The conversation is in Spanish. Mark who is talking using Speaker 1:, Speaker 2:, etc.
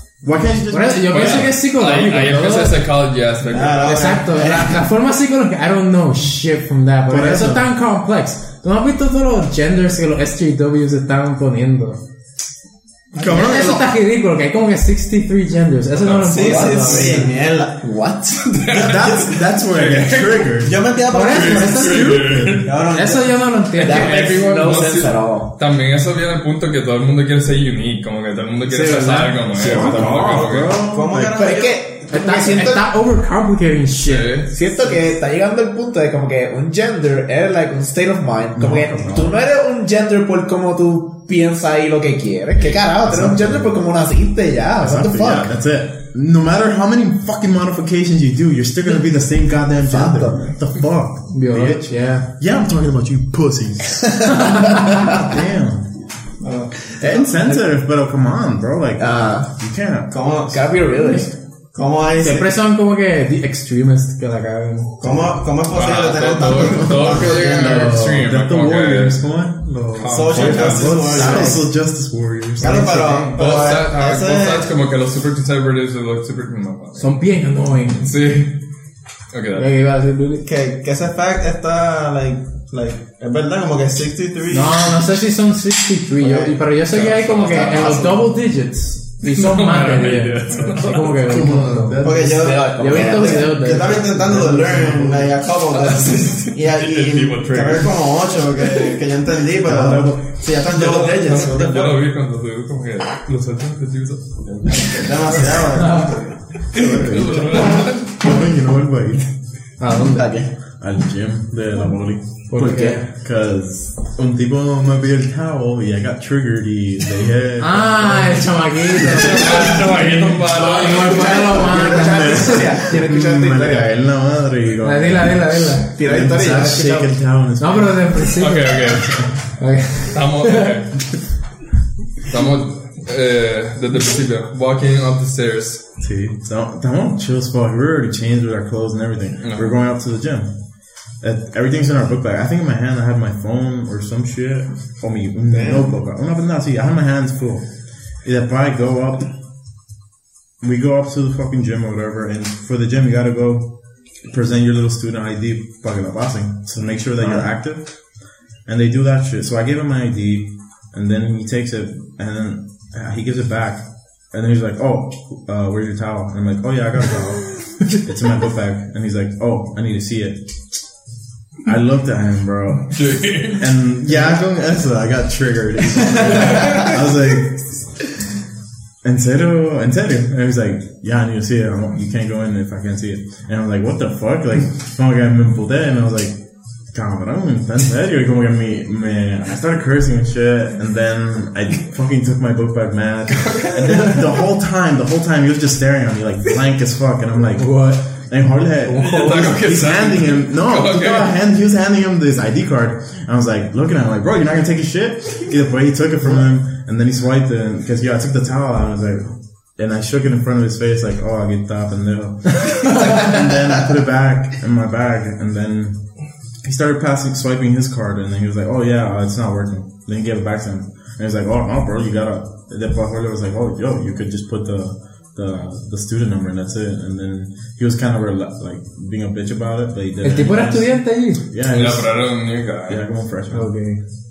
Speaker 1: Why can't you just?
Speaker 2: por eso, yo
Speaker 3: Bueno,
Speaker 2: pienso que es
Speaker 3: ahí-
Speaker 2: psicológico.
Speaker 3: Ahí
Speaker 2: todo.
Speaker 3: empieza el psychology aspect.
Speaker 4: Ah, no,
Speaker 2: Exacto, la, la forma psicológica. I don't know shit from that, pero
Speaker 1: Por
Speaker 2: eso
Speaker 1: eso.
Speaker 2: es tan complex. ¿Tú no has visto todos los genders que los SJWs estaban poniendo?
Speaker 1: Cabrón,
Speaker 2: eso
Speaker 1: no.
Speaker 2: está ridículo, que hay como que 63 genders. Eso no lo
Speaker 4: Sí,
Speaker 2: importa.
Speaker 4: sí, sí, mierda.
Speaker 5: What?
Speaker 1: that's that's where I get triggered.
Speaker 4: Yo me entiendo
Speaker 2: Por
Speaker 4: por
Speaker 2: eso,
Speaker 4: eso.
Speaker 2: eso,
Speaker 4: Cabrón,
Speaker 2: eso yo no lo entiendo.
Speaker 5: That makes
Speaker 3: everyone
Speaker 5: no
Speaker 3: wants
Speaker 5: sense
Speaker 3: to-
Speaker 5: at all.
Speaker 3: También eso viene al punto que todo el mundo quiere ser unique, como que todo el mundo quiere
Speaker 2: Sí,
Speaker 3: ser né?
Speaker 2: ¿verdad?
Speaker 3: algo nuevo.
Speaker 1: Fuck off,
Speaker 3: como que-
Speaker 1: bro.
Speaker 4: ¿Cómo
Speaker 1: Like,
Speaker 4: carajo?
Speaker 5: Pero es que
Speaker 2: Está,
Speaker 5: me siento,
Speaker 2: está overcomplicating shit.
Speaker 3: Sí.
Speaker 5: siento que está llegando el punto de como que un gender es like un state of mind. Como que tú no eres un gender por como tú piensas y lo que quieres. ¿Qué carajo? Tú eres un gender por como naciste ya. What the
Speaker 1: Exactly,
Speaker 5: fuck?
Speaker 1: yeah, that's it. No matter how many fucking modifications you do, you're still gonna be the same goddamn gender.
Speaker 5: Exacto.
Speaker 1: The fuck,
Speaker 2: Biología.
Speaker 1: bitch. Yeah, I'm talking about you pussies. Damn. That's Uh, insensitive, but oh, come on, bro. Like,
Speaker 5: Ah,
Speaker 1: you can't.
Speaker 4: ¿Cómo,
Speaker 5: gotta be realist.
Speaker 4: cómo hay,
Speaker 2: Siempre son como que the extremists que la cagan.
Speaker 4: cómo, cómo es posible
Speaker 3: Ah,
Speaker 4: tener
Speaker 3: todo-
Speaker 4: tanto?
Speaker 3: Todo lo que llega en
Speaker 2: né?
Speaker 3: el extreme.
Speaker 1: That the
Speaker 3: né? como que- é
Speaker 1: warriors, come on. Los
Speaker 4: Social justice warriors.
Speaker 1: social justice warriors.
Speaker 4: Claro, pero,
Speaker 3: Both sides,
Speaker 4: pero
Speaker 2: é-
Speaker 3: ah, both sides,
Speaker 4: ese,
Speaker 3: como que los super conservatives y los super... no,
Speaker 2: Son bien annoying.
Speaker 3: Sí. Ok, dale.
Speaker 2: ¿Qué iba a decir, Luli?
Speaker 4: que, que ese fact está, like, like, es verdad, como que 63.
Speaker 2: No, no sé si son 63, yo-
Speaker 4: Ok.
Speaker 2: pero yo sé que hay como que en los
Speaker 4: Fácil.
Speaker 2: double digits y son
Speaker 3: No,
Speaker 2: más de
Speaker 3: no,
Speaker 2: 10.
Speaker 3: no, no.
Speaker 2: Es como que
Speaker 1: That-
Speaker 4: Porque yo,
Speaker 2: Yo he visto videos
Speaker 4: yo
Speaker 2: de
Speaker 4: estaba intentando de learn, like, a couple of this. Y ahí, creo como 8 que, que yo entendí, pero, si ya están todos de ellos,
Speaker 2: é
Speaker 3: Yo lo vi cuando te digo como que é? los alternativos.
Speaker 4: demasiado.
Speaker 1: Going, you know what, like,
Speaker 2: ¿A dónde?
Speaker 1: al gym de la boli.
Speaker 2: ¿Por,
Speaker 5: ¿Por
Speaker 2: qué?
Speaker 5: qué?
Speaker 1: Cause un tipo me pidió el towel y I got triggered y le dije
Speaker 2: Ah, el chamaquito.
Speaker 3: Chamaquito,
Speaker 2: Ay,
Speaker 3: un balón.
Speaker 2: no, el pelo, man.
Speaker 5: Historia.
Speaker 4: Quiero escuchar esta historia.
Speaker 1: Caer en la madre y como.
Speaker 2: La dila, dila, dila.
Speaker 4: Tira la historia y ya la
Speaker 1: Empezar a shake
Speaker 4: escuchamos.
Speaker 1: it down.
Speaker 2: No, pero desde el principio.
Speaker 3: Ok, ok.
Speaker 2: Ok.
Speaker 3: Estamos. ok. Estamos eh, desde el principio. Walking up the stairs.
Speaker 1: See, so that one chill as fuck. We already changed with our clothes and everything.
Speaker 3: Yeah.
Speaker 1: We're going out to the gym. Uh, everything's in our book bag. I think in my hand I had my phone or some shit. Oh, me, una notebook. Oh, no, but not see. I had my hands full. If I go up, we go up to the fucking gym or whatever, and for the gym you gotta go present your little student ID para que la pasen, to make sure that you're active. And they do that shit. So I gave him my ID, and then he takes it, and then uh, he gives it back. And then he's like, oh, uh, where's your towel? And I'm like, oh yeah, I got a towel. it's in my book bag. And he's like, oh, I need to see it. I looked at him, bro. And yeah, I'm going Essa, I got triggered. I was like, En serio, en serio. And he's like, yeah, I need to see it. I won't- You can't go in if I can't see it. And I'm like, what the fuck? Like, como que me emputé. And I was like, cabrón, en serio. Y como que me, me, I started cursing and shit. And then I fucking took my book bag mad. And then the whole time, the whole time, he was just staring at me like blank as fuck. And I'm like, what? And Jorge, he's handing him, no, tú
Speaker 3: Okay.
Speaker 1: estabas hand, he was handing him this ID card. And I was like, looking at him, like, bro, you're not gonna take his shit? Either way, he took it from him, and then he swiped it, because, yeah, I took the towel out, and I was like, and I shook it in front of his face, like, oh, I'll get top and little. and then I put it back in my bag, and then he started passing, swiping his card, and then he was like, oh, yeah, uh, it's not working. Then he gave it back to him. And he was like, oh, no, bro, you gotta, and then Pajole was like, oh, yo, you could just put the, the, the student number and that's it. And then he was kind of rela- like being a bitch about it, but he did
Speaker 2: El
Speaker 1: it
Speaker 2: tipo era
Speaker 1: anyways.
Speaker 2: estudiante allí.
Speaker 1: Yeah, he
Speaker 3: Mira,
Speaker 1: was,
Speaker 3: pero era un new guy.
Speaker 1: yeah, como freshman.
Speaker 2: Ok.